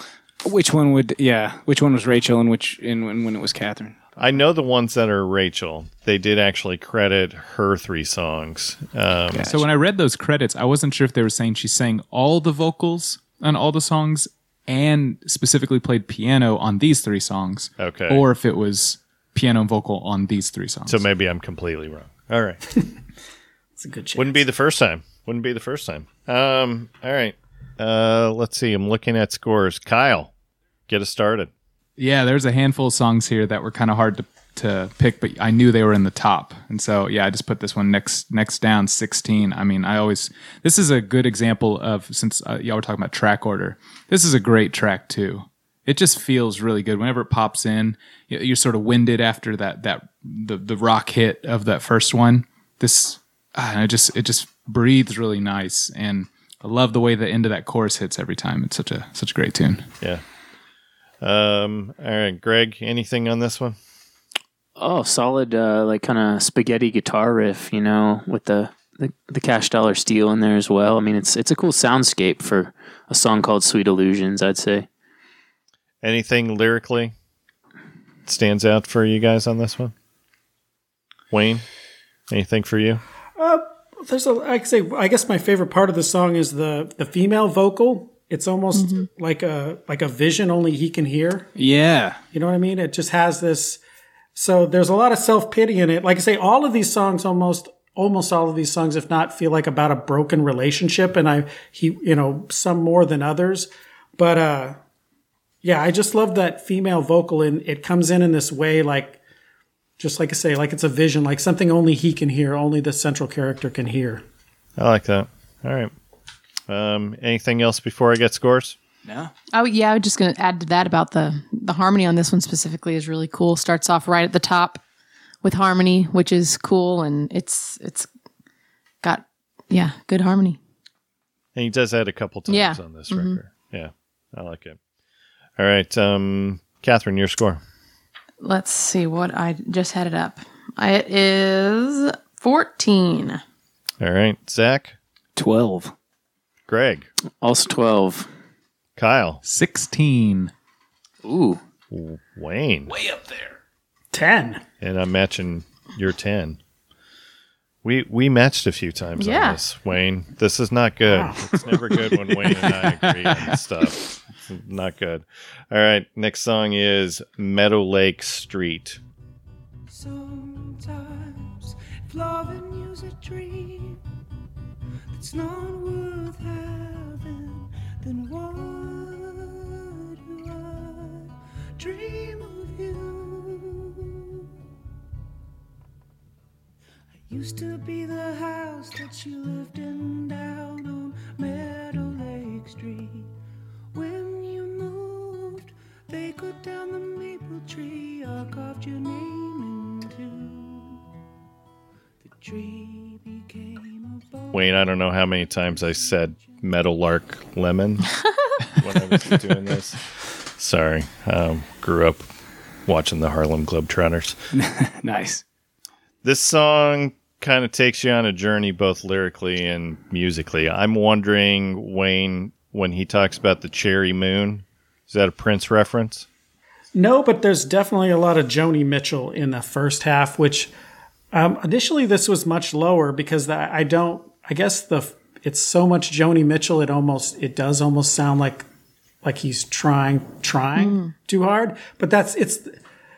which one would, yeah, which one was Rachel and which, and when, when it was Catherine? I know the ones that are Rachel. They did actually credit her three songs. Um, So when I read those credits, I wasn't sure if they were saying she sang all the vocals on all the songs and specifically played piano on these three songs. Okay. Or if it was piano and vocal on these three songs. So maybe I'm completely wrong. All right. it's a good chance Wouldn't be the first time. Wouldn't be the first time. Um. All right. Uh. Let's see. I'm looking at scores. Kyle, get us started. yeah, there's a handful of songs here that were kind of hard to to pick, but I knew they were in the top, and so yeah, I just put this one next next down, 16. I mean, I always this is a good example of since uh, y'all were talking about track order. This is a great track too. It just feels really good whenever it pops in. You're sort of winded after that that the the rock hit of that first one. This ah, it just it just breathes really nice, and I love the way the end of that chorus hits every time. It's such a such a great tune. Yeah. Um. All right, Greg. Anything on this one? Oh, solid, uh, like kind of spaghetti guitar riff, you know, with the, the the Cashdollar steel in there as well. I mean, it's it's a cool soundscape for a song called "Sweet Illusions." I'd say. Anything lyrically stands out for you guys on this one? Wayne, anything for you? there's a I can say I guess my favorite part of the song is the the female vocal. It's almost like a like a vision only he can hear. Yeah. You know what I mean? It just has this. So there's a lot of self pity in it. Like I say, all of these songs almost almost all of these songs, if not, feel like about a broken relationship, and I he you know some more than others, but uh, yeah, I just love that female vocal, and it comes in in this way like. Just like I say, like it's a vision, like something only he can hear, only the central character can hear. I like that. All right. Um. Anything else before I get scores? No. Oh yeah, I was just going to add to that about the the harmony on this one specifically is really cool. Starts off right at the top with harmony, which is cool, and it's it's got yeah good harmony. And he does that a couple times Yeah. on this record. Yeah, I like it. All right, um, Catherine, your score. Let's see what I just had it up. It is 14. All right, Zach, 12. Greg, Also 12. Kyle, 16. Ooh. Wayne, Way up there. 10. and I'm matching your ten. We we matched a few times Yeah. on this, Wayne. This is not good. It's never good when Wayne and I agree on stuff. Not good. All right, next song is Meadowlake Street. Sometimes, if a dream that's not worth having, then do I dream of you? Used to be the house that you lived in down on Meadow Lake Street. Moved, they cut down the maple tree. I carved your name into the tree. Became a bowl. Wayne, I don't know how many times I said Meadowlark Lemon when I was doing this. Sorry, um, grew up watching the Harlem Globetrotters. Nice. This song kind of takes you on a journey, both lyrically and musically. I'm wondering, Wayne, when he talks about the cherry moon, is that a Prince reference? No, but there's definitely a lot of Joni Mitchell in the first half, which um, initially this was much lower because the, I don't. I guess the it's so much Joni Mitchell. It almost it does almost sound like like he's trying trying too hard. But that's it's